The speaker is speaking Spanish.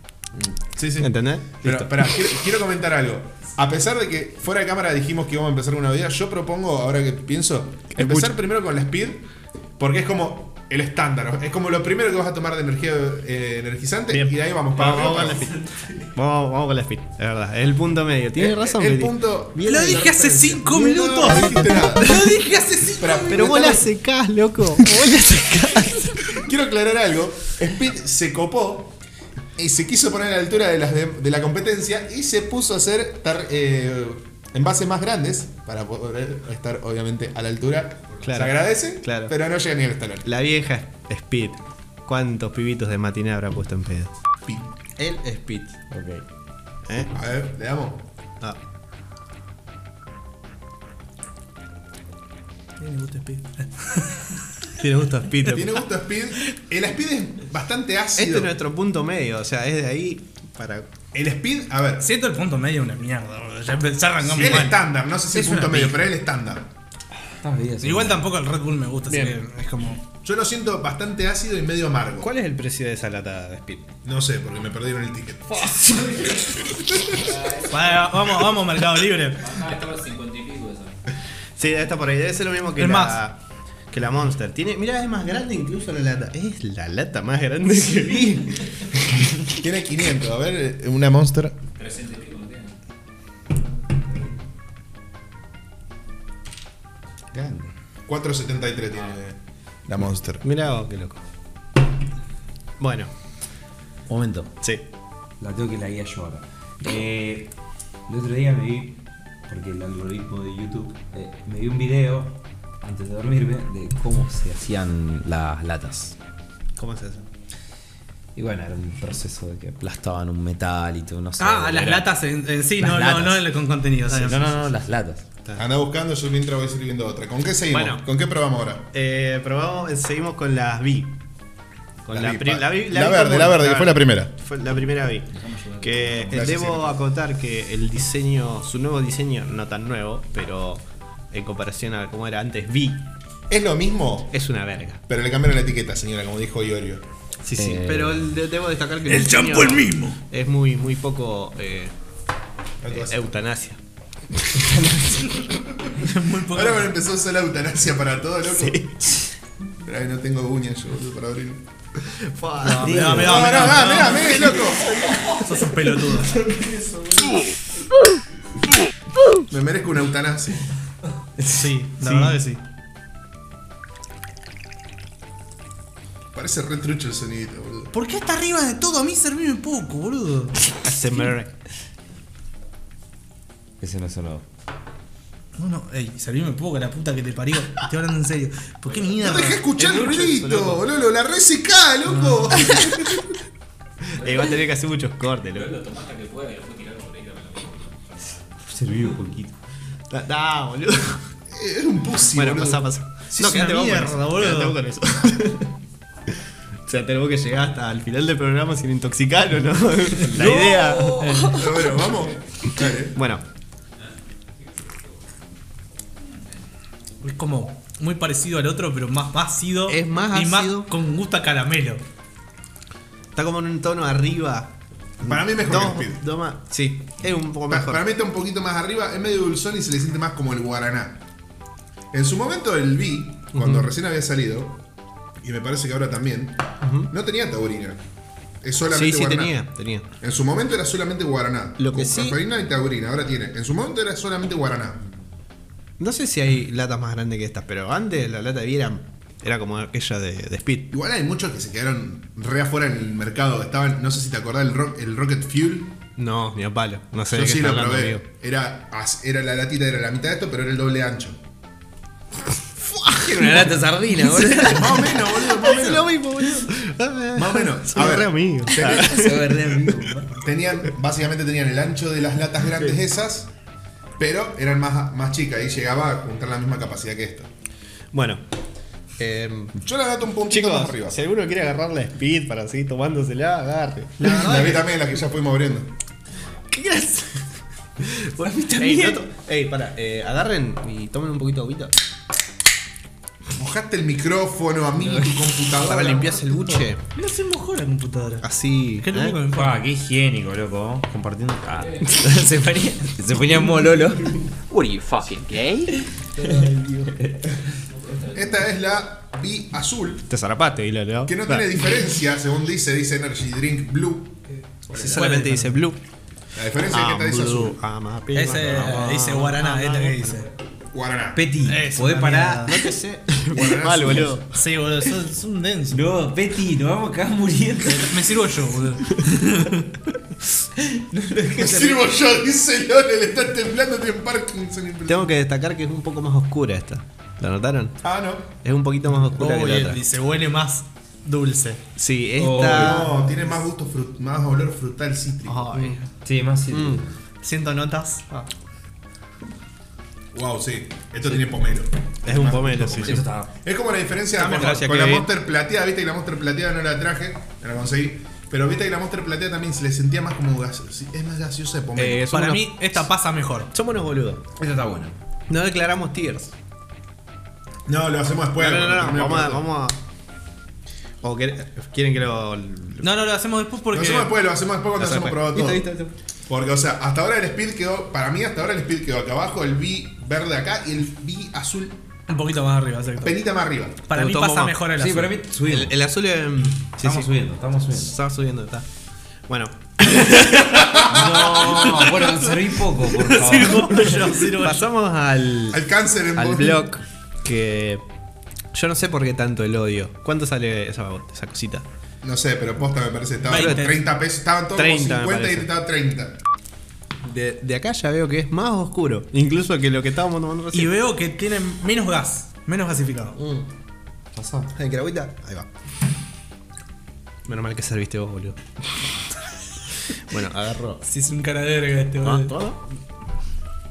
sí, sí. ¿Entendés? Pero, Listo. espera, quiero, quiero comentar algo. A pesar de que fuera de cámara dijimos que íbamos a empezar con una bebida, yo propongo, ahora que pienso, empezar primero con la Speed, porque es como el estándar. Es como lo primero que vas a tomar de energía eh, energizante Bien. y de ahí vamos para Vamos, vamos con la arriba. Eh, speed. Vamos, vamos con la speed, es verdad. Es el punto medio. Tienes El- razón, el, Freddy. punto. lo dije hace 5 minutos. No, no dijiste nada. Lo dije hace 5 Espera, Pero vos la secás, loco. Vos la secás. Quiero aclarar algo. Speed se copó y se quiso poner a la altura de, las de, de la competencia y se puso a hacer tar- eh, envases más grandes para poder estar obviamente a la altura. Claro. Se agradece, Claro. pero no llega ni al estándar. La vieja Speed. ¿Cuántos pibitos de matiné habrá puesto en pedo? El Speed. Ok. ¿Eh? A ver, le damos. Ah, Tiene gusto a Peter. Tiene gusto a Speed. El Speed es bastante ácido. Este es nuestro punto medio, o sea, es de ahí para. El Speed, a ver, Siento el punto medio una mierda, boludo. Ya empe- ya arrancamos el mal. estándar, no sé si Es el punto una medio, pija. pero es el estándar. Estás bien, sí. Igual tampoco el Red Bull me gusta, así que es como. Yo lo siento bastante ácido y medio amargo. ¿Cuál es el precio de esa lata de Speed? No sé, porque me perdieron el ticket. Para, vamos, vamos, Mercado Libre. Ah, estaba 50 y pico eso. Sí, está por ahí, debe ser lo mismo que Es la. más. Que la Monster. Tiene, mira, es más grande incluso la lata. Es la lata más grande que vi. Tiene 500, a ver, eh, una Monster. 300 y pico no tiene. Grande. 473 tiene la Monster. Mirá vos, qué loco. Bueno, Momento. sí. La tengo que la guía yo ahora. Eh, el otro día me vi, porque el algoritmo de YouTube, eh, me vi un video antes de dormirme de cómo se hacían las latas. ¿Cómo es eso? Y bueno, era un proceso de que aplastaban un metal y todo, no sé. Ah, las era- latas en, en sí, Las no, latas. no, no el- con contenido. Sí, ¿sabes? no, no, no, las latas. Ah. Anda buscando, yo mientras voy a ir viendo otra. ¿Con qué seguimos? Bueno. ¿Con qué probamos ahora? Eh, probamos, eh, seguimos con las B. Con la, vi- pri- pa- la vi- la vi verde, común. la verde, que fue la primera. Fue la primera vi. Que eh, Gracias, debo Erika. acotar que el diseño, su nuevo diseño, no tan nuevo, pero en comparación a cómo era antes, vi, Es lo mismo, es una verga. pero le cambiaron la etiqueta, señora, como dijo Iorio. Sí, sí. Eh. Pero el- de- debo destacar que El diseño champú el mismo. Es muy, muy poco eh, No te eh, vas a- eutanasia. Muy poco. Ahora bueno, empezó a usar la eutanasia para todo, loco. Sí. Pero ahí no tengo uñas yo, boludo, para abrir. No, Ah, mirá, mirá, No, no, mirá, no, mirá, mirá, mirá, loco. Sos un pelotudo. Me merezco una eutanasia. Sí, la verdad que sí. Parece re trucho el sonidito, boludo. ¿Por qué está arriba de todo? A mí servime poco, boludo. ASMR. Ese no es nuevo. No, no, ey, servime poco, la puta que te parió. Estoy hablando en serio. ¿Por qué No mierda? dejé escuchar el ruidito, boludo. La re secá, loco. Eh, va a tener que hacer muchos cortes, loco. Serví un poquito. Da, da, boludo. Es Eh, un pussy, bueno, boludo. pasá, pasá. Sí, es una mierda, boludo. quedate vos con eso. O sea, tenemos que llegar hasta el final del programa sin intoxicarnos, ¿no? La idea. Pero bueno, vamos. Dale. Bueno, Es como muy parecido al otro, pero más ácido. Es más y ácido. más con gusto a caramelo. está como en un tono arriba. Para mí mejor Dos- que el Speed. dos más- Sí, es un poco Pa- mejor. Para mí está un poquito más arriba, es medio dulzón y se le siente más como el guaraná. En su momento el B, cuando recién había salido, y me parece que ahora también, no tenía taurina. Es solamente sí, sí, guaraná. tenía, tenía. En su momento era solamente guaraná. Lo que con sí- cafeína y taurina, ahora tiene. En su momento era solamente guaraná. No sé si hay latas más grandes que estas, pero antes la lata de Viera era como aquella de, de Speed. Igual hay muchos que se quedaron re afuera en el mercado. Estaban, no sé si te acordás, el, Rock- el Rocket Fuel. No, ni a palo. No sé de Yo qué sí está lo hablando, probé. amigo. Era, as- era la latita, era la mitad de esto, pero era el doble ancho. Tiene una lata sardina, boludo. más o menos, boludo, más o menos. mismo, boludo. Más o menos. Soy A ver, re amigo. tenés- Se ve re amigo, pa. Tenían, básicamente tenían el ancho de las latas grandes esas, pero eran más, más chicas y llegaba a juntar la misma capacidad que esta. Bueno. em, Yo la noto un puntito más arriba. Chicos, si alguno quiere agarrar la speed para seguir tomándosela, agarre. La, vi también, la que ya fuimos abriendo. ¿Qué querés? Ey, no to- ey, pará, eh, agarren y tomen un poquito de agüita. Mojaste el micrófono, a mí, tu computadora. Ahora limpias el buche. No se mojó la computadora. Así. ¿Qué es lo ¿eh? único que me importa? Ah, qué higiénico, loco. Compartiendo. Ah. Se ponía, se ponía en modo Lolo. What are you fucking gay? Esta es la B azul, Te zarapaste, dile, Leo. que no tiene diferencia, según dice, dice Energy Drink Blue. Si solamente dice blue. La diferencia Ah, es que esta dice azul. Ese eh, Ah, dice Guaraná, esta que dice. Guaraná. Peti, Es ¿podés una parar? mierda. No te sé. Guaraná Mal, azul. boludo. Sí, boludo, sos, sos un denso. No, Peti, nos vamos a quedar muriendo. Me sirvo yo, boludo. Me sirvo yo, dice Lore, le está temblando, tiene Parkinson. Tengo que destacar que es un poco más oscura esta. ¿La notaron? Ah, no. Es un poquito más oscura que Oye, la otra. dice, huele más dulce. Sí, esta. No, tiene más gusto, frut- más olor frutal cítrico. Ay. Sí, más Mm. Siento notas. Wow, sí. Esto tiene pomelo. Es un Más- pomelo, sí. sí. Esto está. Es como la diferencia Está con, mejor, ya con la que- Monster plateada, viste que la Monster plateada no la traje, no la conseguí. Pero viste que la Monster plateada también se le sentía más como gas, sí, es más gaseosa de pomelo. Eh, son Para unos- mí, esta pasa mejor. Son buenos boludos. Esa está buena. No declaramos tiers. No, lo hacemos después. no, no, no, cuando no, Vamos a, termine el vamos a. O quer- quieren que lo. No, no, lo hacemos después porque. Lo hacemos después, lo hacemos después cuando hacemos probado todo. Listo, listo, listo. Porque, o sea, hasta ahora el speed quedó, para mí hasta ahora el speed quedó acá abajo, el B verde acá y el B azul Un poquito más arriba, exacto. penita más arriba. Para Te mí gustó pasa más. mejor el Sí, azul. para mí subimos. El, el azul es. mm, Sí, estamos sí. subiendo, estamos subiendo. Está subiendo, está. Bueno, No, bueno, serví poco, por favor. pasamos al. Al cáncer en al vos- blog que yo no sé por qué tanto el odio. ¿Cuánto sale esa, esa cosita? No sé, pero posta me parece, estaba 20. 30 pesos, estaban todos 30 me 50 y parece. estaba 30. De, de acá ya veo que es más oscuro, incluso que lo que estábamos tomando Y recién. veo que tiene menos gas, menos gasificado. Mm. Pasó. ¿En Ahí va. Menos mal que serviste vos, boludo. bueno, agarro. Si es un cara de verga Ah, este, boludo. ¿Todo?